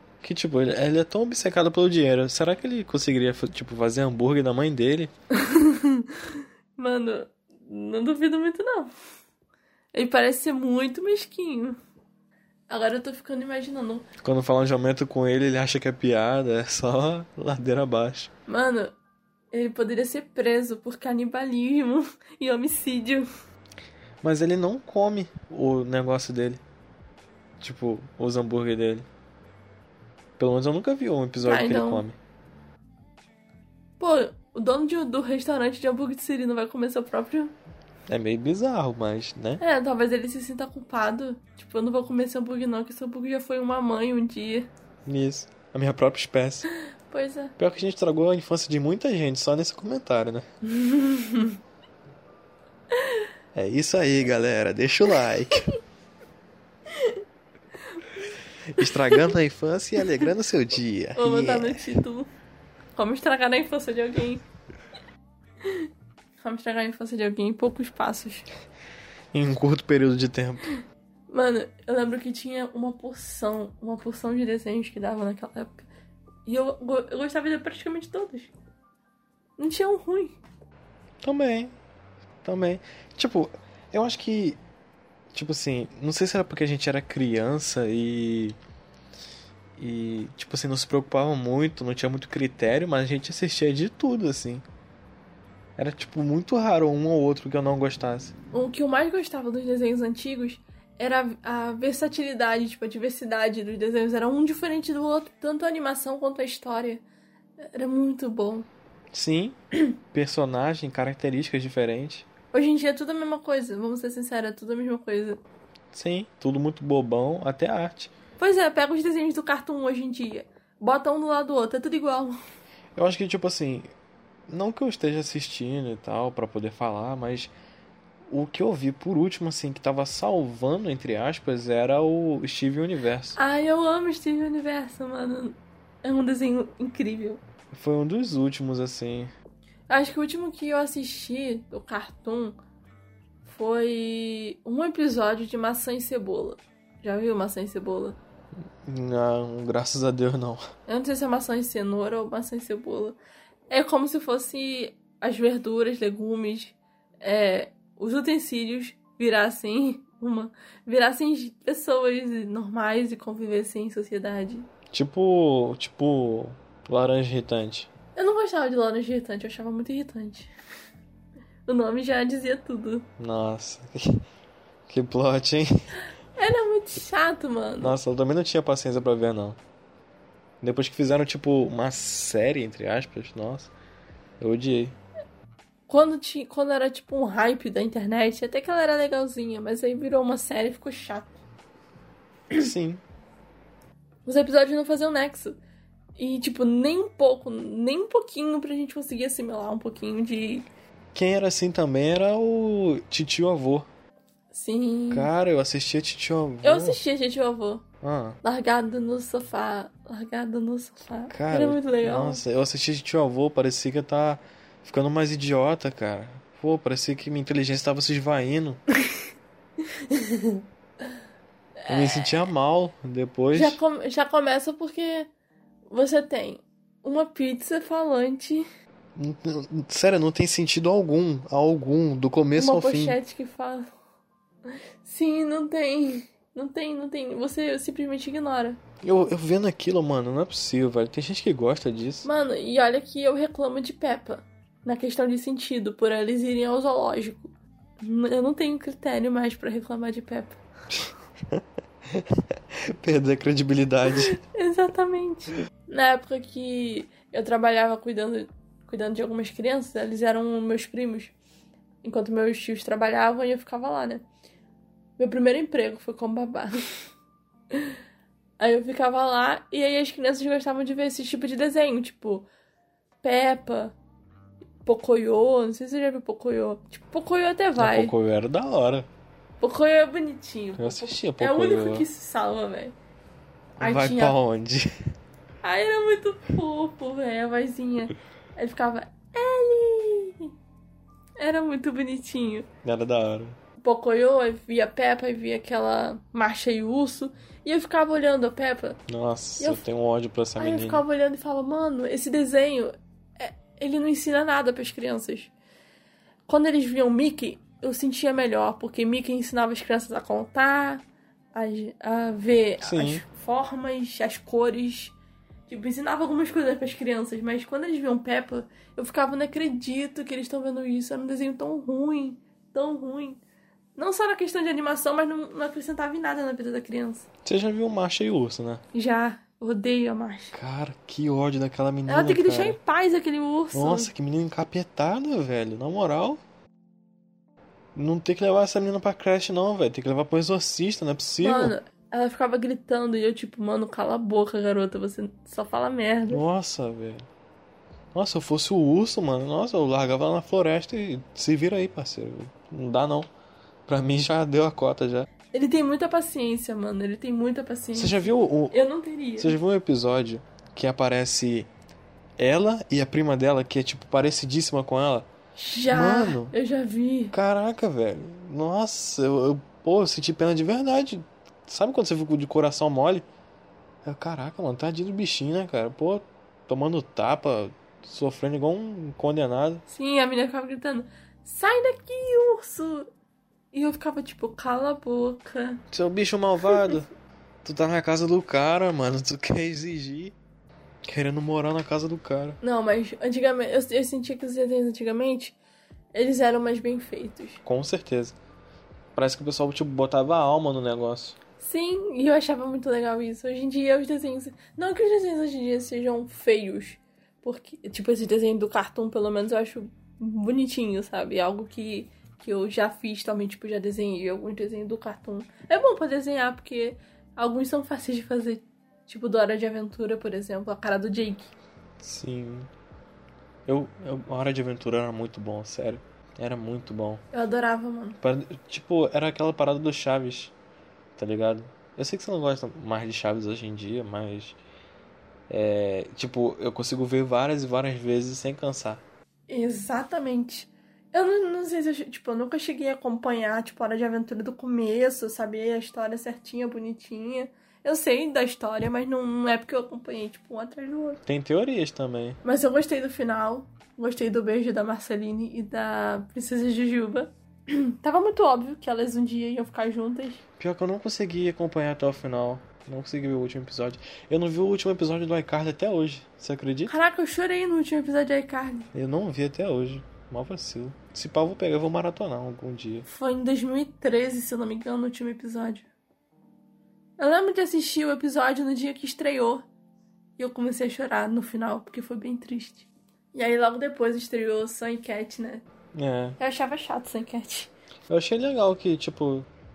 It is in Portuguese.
Que, tipo, ele, ele é tão obcecado pelo dinheiro. Será que ele conseguiria, fa- tipo, fazer hambúrguer da mãe dele? Mano, não duvido muito, não. Ele parece ser muito mesquinho. Agora eu tô ficando imaginando. Quando falam de aumento com ele, ele acha que é piada, é só ladeira abaixo. Mano, ele poderia ser preso por canibalismo e homicídio. Mas ele não come o negócio dele. Tipo, os hambúrguer dele. Pelo menos eu nunca vi um episódio Ah, que então- ele come. Pô, o dono de- um, do restaurante de hambúrguer de siri não vai comer seu próprio É meio bizarro, mas, né? É, talvez ele se sinta culpado. Tipo, eu não vou comer seu hambúrguer não, que seu hambúrguer já foi uma mãe um dia. Nisso. A minha própria espécie. Pois é. Pior que a gente estragou a infância de muita gente só nesse comentário, né? é isso aí, galera. Deixa o like. Estragando a infância e alegrando o seu dia. Vou botar Yeah. no título. Como estragar na infância de alguém. Como estragar a infância de alguém em poucos passos. Em um curto período de tempo. Mano, eu lembro que tinha uma porção, uma porção de desenhos que dava naquela época. E eu, go- eu gostava de praticamente todos. Não tinha um ruim. Também. Também. Tipo, eu acho que. Tipo assim, não sei se era porque a gente era criança e. E, tipo assim, não se preocupava muito, não tinha muito critério, mas a gente assistia de tudo, assim. Era, tipo, muito raro um ou outro que eu não gostasse. O que eu mais gostava dos desenhos antigos era a a versatilidade, tipo, a diversidade dos desenhos. Era um diferente do outro, tanto a animação quanto a história. Era muito bom. Sim, personagem, características diferentes. Hoje em dia é tudo a mesma coisa, vamos ser sinceros, é tudo a mesma coisa. Sim, tudo muito bobão, até arte. Pois é, pega os desenhos do Cartoon hoje em dia, bota um do lado do outro, é tudo igual. Eu acho que, tipo assim, não que eu esteja assistindo e tal, pra poder falar, mas o que eu vi por último, assim, que tava salvando, entre aspas, era o Steve Universo. Ai, eu amo Steve Universo, mano. É um desenho incrível. Foi um dos últimos, assim. Acho que o último que eu assisti do Cartoon foi um episódio de Maçã e Cebola. Já viu Maçã e Cebola? Não, graças a Deus, não. Eu não sei se é maçã e cenoura ou maçã e cebola. É como se fosse as verduras, legumes, é, os utensílios virassem uma. virassem pessoas normais e convivessem em sociedade. Tipo. Tipo. Laranja irritante. Eu não gostava de laranja irritante, eu achava muito irritante. O nome já dizia tudo. Nossa, que, que plot, hein? Era É muito chato, mano. Nossa, eu também não tinha paciência pra ver, não. Depois que fizeram, tipo, uma série, entre aspas, nossa, eu odiei. Quando, ti- quando era tipo um hype da internet, até que ela era legalzinha, mas aí virou uma série e ficou chato. Sim. Os episódios não faziam nexo. E, tipo, nem um pouco, nem um pouquinho pra gente conseguir assimilar um pouquinho de. Quem era assim também era o Titio Avô. Sim. Cara, eu assistia Titio Avô. assim. Hum. Eu assistia, gente, o avô. Ah, Largado no sofá. Largado no sofá. cara. era muito legal. Nossa, eu assistia Titio Avô, parecia que eu tava ficando mais idiota, cara. Pô, parecia que minha inteligência tava se esvaindo. Eu me sentia mal depois. É. Já, com- já começa porque você tem uma pizza falante, N- n- Sério, não tem sentido algum, algum, do começo uma ao é fim. pochete que fala. Sim, não tem. Não tem, não tem. Você simplesmente ignora. Eu, eu vendo aquilo, mano, não é possível, velho. Tem gente que gosta disso. Mano, e olha que eu reclamo de Peppa. Na questão de sentido, por eles irem ao zoológico. N- Eu não tenho critério mais pra reclamar de Peppa. Perder a credibilidade. Exatamente. Na época que eu trabalhava cuidando, cuidando de algumas crianças, eles eram meus primos. Enquanto meus tios trabalhavam e eu ficava lá, né? Meu primeiro emprego foi como babá. Aí eu ficava lá e aí as crianças gostavam de ver esse tipo de desenho, tipo Peppa, Pocoyo, não sei se você já viu Pocoyo. Tipo, Pocoyo até vai. O Pocoyo era da hora. Pocoyo é bonitinho. Eu assistia É o Pocoyo. né? único que se salva, velho. Aí Vai tinha pra onde? Ai, era muito fofo, velho, a vozinha. Ele ficava, Ellie! Era muito bonitinho. Era da hora. Pocoyo, eu via a Peppa, eu via aquela marcha e urso. E eu ficava olhando a Peppa. Nossa, E eu eu, f- tenho um ódio pra essa Aí eu menina. ficava olhando e falava, mano, esse desenho, é- ele não ensina nada pras crianças. Quando eles viam Mickey, eu sentia melhor, porque Mickey ensinava as crianças a contar, a, a ver Sim. as formas, as cores. Tipo, ensinava algumas coisas pras crianças, mas quando eles viam Peppa, eu ficava, não acredito que eles estão vendo isso. Era um desenho tão ruim, tão ruim. Não só na questão de animação, mas não, não acrescentava em nada na vida da criança. Você já viu Marcha e Urso, né? Já, odeio a marcha. Cara, que ódio daquela menina. Ela tem que deixar cara. em paz né? aquele urso. Nossa, que menina encapetada, velho. Na moral. Não tem que levar essa menina pra creche, não, velho. Tem que levar pro exorcista, não é possível. mano, ela ficava gritando e eu, tipo, mano, cala a boca, garota, você só fala merda. Nossa, velho. Nossa, se eu fosse o urso, mano. Nossa, eu largava lá na floresta e se vira aí, parceiro. Não dá, não. Pra mim já deu a cota já. Ele tem muita paciência, mano, ele tem muita paciência. Você já viu o, Eu não teria. Você já viu um episódio que aparece ela e a prima dela, que é tipo parecidíssima com ela? Já, Mano. eu já vi. Caraca, velho. Nossa, eu, eu- pô, eu senti pena de verdade. Sabe quando você fica de coração mole? Eu, caraca, mano, tadinho do bichinho, né, cara? Pô, tomando tapa, sofrendo igual um condenado. Sim, a menina ficava gritando, sai daqui, urso! E eu ficava, tipo, cala a boca. Seu bicho malvado, tu tá na casa do cara, mano, tu quer exigir. Querendo morar na casa do cara. Não, mas antigamente, eu, eu sentia que os desenhos antigamente Eles eram mais bem feitos. Com certeza. Parece que o pessoal tipo, botava a alma no negócio. Sim, e eu achava muito legal isso. Hoje em dia os desenhos. Não que os desenhos hoje em dia sejam feios. Porque, tipo, esse desenho do cartoon, pelo menos, eu acho bonitinho, sabe? Algo que, que eu já fiz também, tipo, já desenhei alguns desenhos do cartoon. É bom pra desenhar, porque alguns são fáceis de fazer. Tipo, do Hora de Aventura, por exemplo, a cara do Jake. Sim. Eu, eu a Hora de Aventura era muito bom, sério. Era muito bom. Eu adorava, mano. Pare- Tipo, era aquela parada do Chaves, tá ligado? Eu sei que você não gosta mais de Chaves hoje em dia, mas. É, tipo, eu consigo ver várias e várias vezes sem cansar. Exatamente. Eu não, não sei se eu, che- tipo, eu nunca cheguei a acompanhar, tipo, a Hora de Aventura do começo, saber a história certinha, bonitinha. Eu sei da história, mas não, não é porque eu acompanhei, tipo, um atrás do outro. Tem teorias também. Mas eu gostei do final, gostei do beijo da Marceline e da Princesa Jujuba. Tava muito óbvio que elas um dia iam ficar juntas. Pior que eu não consegui acompanhar até o final. Não consegui ver o último episódio. Eu não vi o último episódio do iCard até hoje, você acredita? Caraca, eu chorei no último episódio de iCarly. Eu não vi até hoje. Mal vacilo. Se pá, eu vou pegar, eu vou maratonar algum dia. Foi em 2013, se eu não me engano, no último episódio. Eu lembro de assistir o episódio no dia que estreou. E eu comecei a chorar no final, porque foi bem triste. E aí logo depois estreou Sun Cat, né? É. Eu achava chato Sun Cat. Eu achei legal que, tipo,